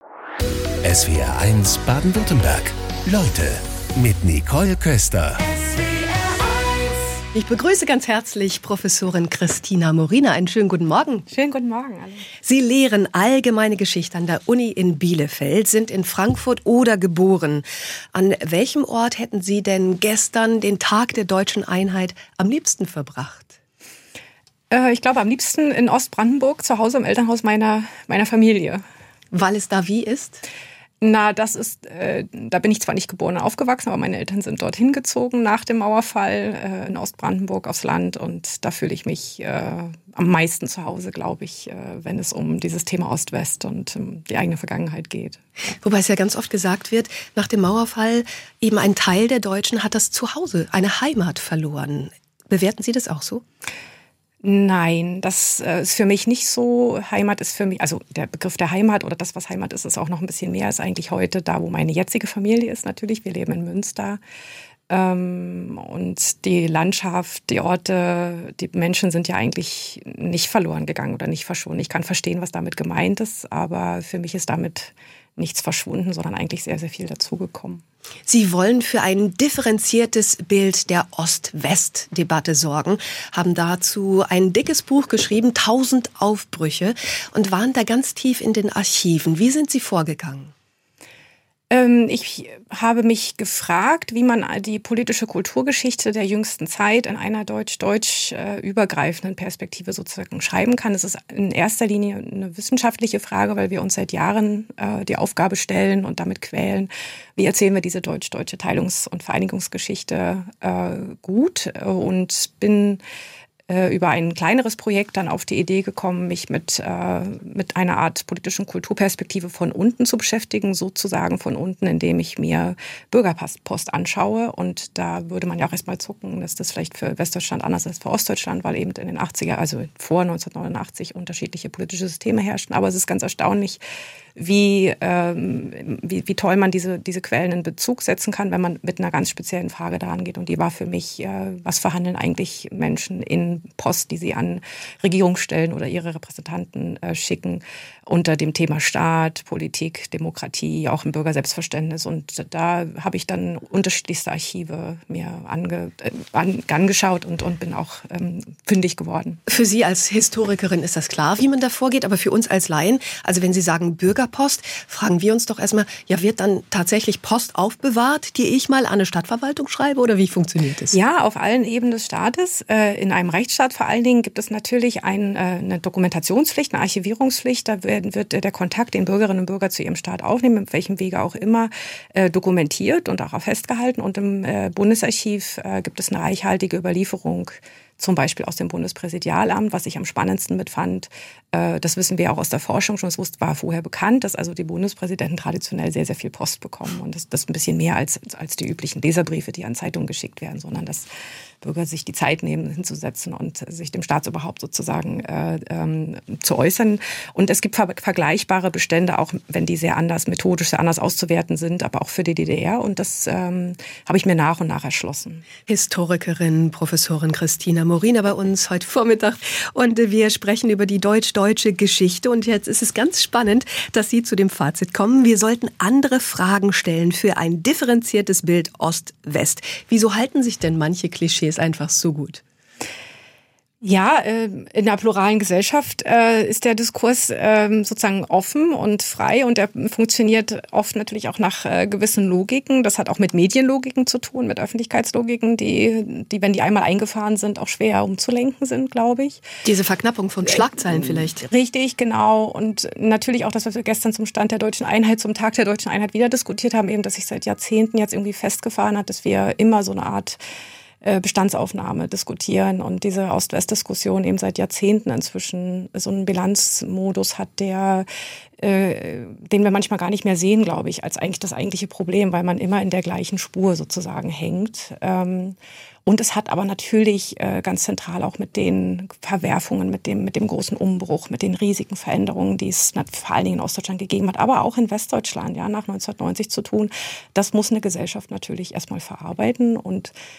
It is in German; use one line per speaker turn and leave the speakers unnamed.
SWR 1 Baden-Württemberg. Leute mit Nicole Köster.
Ich begrüße ganz herzlich Professorin Christina Morina. Einen schönen guten Morgen.
Schönen guten Morgen. Alle.
Sie lehren allgemeine Geschichte an der Uni in Bielefeld, sind in Frankfurt oder geboren. An welchem Ort hätten Sie denn gestern den Tag der deutschen Einheit am liebsten verbracht?
Äh, ich glaube am liebsten in Ostbrandenburg, zu Hause im Elternhaus meiner, meiner Familie.
Weil es da wie ist?
Na, das ist, äh, da bin ich zwar nicht geboren und aufgewachsen, aber meine Eltern sind dorthin gezogen nach dem Mauerfall äh, in Ostbrandenburg aufs Land und da fühle ich mich äh, am meisten zu Hause, glaube ich, äh, wenn es um dieses Thema Ost-West und um die eigene Vergangenheit geht.
Wobei es ja ganz oft gesagt wird, nach dem Mauerfall eben ein Teil der Deutschen hat das Zuhause, eine Heimat verloren. Bewerten Sie das auch so?
Nein, das äh, ist für mich nicht so. Heimat ist für mich, also der Begriff der Heimat oder das, was Heimat ist, ist auch noch ein bisschen mehr als eigentlich heute da, wo meine jetzige Familie ist natürlich. Wir leben in Münster. Ähm, und die Landschaft, die Orte, die Menschen sind ja eigentlich nicht verloren gegangen oder nicht verschwunden. Ich kann verstehen, was damit gemeint ist, aber für mich ist damit nichts verschwunden, sondern eigentlich sehr, sehr viel dazugekommen.
Sie wollen für ein differenziertes Bild der Ost-West-Debatte sorgen, haben dazu ein dickes Buch geschrieben, 1000 Aufbrüche, und waren da ganz tief in den Archiven. Wie sind Sie vorgegangen?
Ähm, ich habe mich gefragt, wie man die politische Kulturgeschichte der jüngsten Zeit in einer deutsch-deutsch äh, übergreifenden Perspektive sozusagen schreiben kann. Es ist in erster Linie eine wissenschaftliche Frage, weil wir uns seit Jahren äh, die Aufgabe stellen und damit quälen, wie erzählen wir diese deutsch-deutsche Teilungs- und Vereinigungsgeschichte äh, gut und bin äh, über ein kleineres Projekt dann auf die Idee gekommen, mich mit, äh, mit einer Art politischen Kulturperspektive von unten zu beschäftigen, sozusagen von unten, indem ich mir Bürgerpost anschaue. Und da würde man ja auch erstmal zucken, dass das vielleicht für Westdeutschland anders ist als für Ostdeutschland, weil eben in den 80er, also vor 1989, unterschiedliche politische Systeme herrschten. Aber es ist ganz erstaunlich, wie, ähm, wie, wie toll man diese, diese Quellen in Bezug setzen kann, wenn man mit einer ganz speziellen Frage daran geht. Und die war für mich, äh, was verhandeln eigentlich Menschen in Post, die sie an Regierungsstellen oder ihre Repräsentanten äh, schicken, unter dem Thema Staat, Politik, Demokratie, auch im Bürgerselbstverständnis. Und da habe ich dann unterschiedlichste Archive mir ange, äh, an, angeschaut und, und bin auch ähm, fündig geworden.
Für Sie als Historikerin ist das klar, wie man da vorgeht, aber für uns als Laien, also wenn Sie sagen Bürgerpost, fragen wir uns doch erstmal, ja, wird dann tatsächlich Post aufbewahrt, die ich mal an eine Stadtverwaltung schreibe oder wie funktioniert das?
Ja, auf allen Ebenen des Staates. Äh, in einem Rechtsstaat vor allen Dingen gibt es natürlich äh, eine Dokumentationspflicht, eine Archivierungspflicht. Da wird der Kontakt, den Bürgerinnen und Bürger zu ihrem Staat aufnehmen, mit welchem Wege auch immer, äh, dokumentiert und auch festgehalten. Und im Bundesarchiv gibt es eine reichhaltige Überlieferung zum Beispiel aus dem Bundespräsidialamt, was ich am spannendsten mitfand. Äh, das wissen wir auch aus der Forschung schon. Es war vorher bekannt, dass also die Bundespräsidenten traditionell sehr, sehr viel Post bekommen. Und das, das ein bisschen mehr als, als die üblichen Leserbriefe, die an Zeitungen geschickt werden, sondern dass Bürger sich die Zeit nehmen, hinzusetzen und sich dem Staatsoberhaupt sozusagen äh, ähm, zu äußern. Und es gibt ver vergleichbare Bestände, auch wenn die sehr anders, methodisch sehr anders auszuwerten sind, aber auch für die DDR. Und das ähm, habe ich mir nach und nach erschlossen.
Historikerin, Professorin Christina Morina bei uns heute Vormittag. Und wir sprechen über die deutsch-deutsche Geschichte. Und jetzt ist es ganz spannend, dass Sie zu dem Fazit kommen. Wir sollten andere Fragen stellen für ein differenziertes Bild Ost-West. Wieso halten sich denn manche Klischees einfach so gut.
Ja, äh, in einer pluralen Gesellschaft äh, ist der Diskurs ähm, sozusagen offen und frei und er funktioniert oft natürlich auch nach äh, gewissen Logiken. Das hat auch mit Medienlogiken zu tun, mit Öffentlichkeitslogiken, die, die, wenn die einmal eingefahren sind, auch schwer umzulenken sind, glaube ich.
Diese Verknappung von Schlagzeilen vielleicht.
Richtig, genau. Und natürlich auch das, was wir gestern zum Stand der deutschen Einheit, zum Tag der deutschen Einheit wieder diskutiert haben, eben, dass sich seit Jahrzehnten jetzt irgendwie festgefahren hat, dass wir immer so eine Art äh, Bestandsaufnahme diskutieren und diese Ost-West-Diskussion eben seit Jahrzehnten inzwischen so einen Bilanzmodus hat, der äh, den wir manchmal gar nicht mehr sehen, glaube ich, als eigentlich das eigentliche Problem, weil man immer in der gleichen Spur sozusagen hängt. Ähm, und es hat aber natürlich äh, ganz zentral auch mit den Verwerfungen, mit dem, mit dem großen Umbruch, mit den riesigen Veränderungen, die es vor allen Dingen in Ostdeutschland gegeben hat, aber auch in Westdeutschland, ja, nach 1990 zu tun. Das muss eine Gesellschaft natürlich erstmal verarbeiten und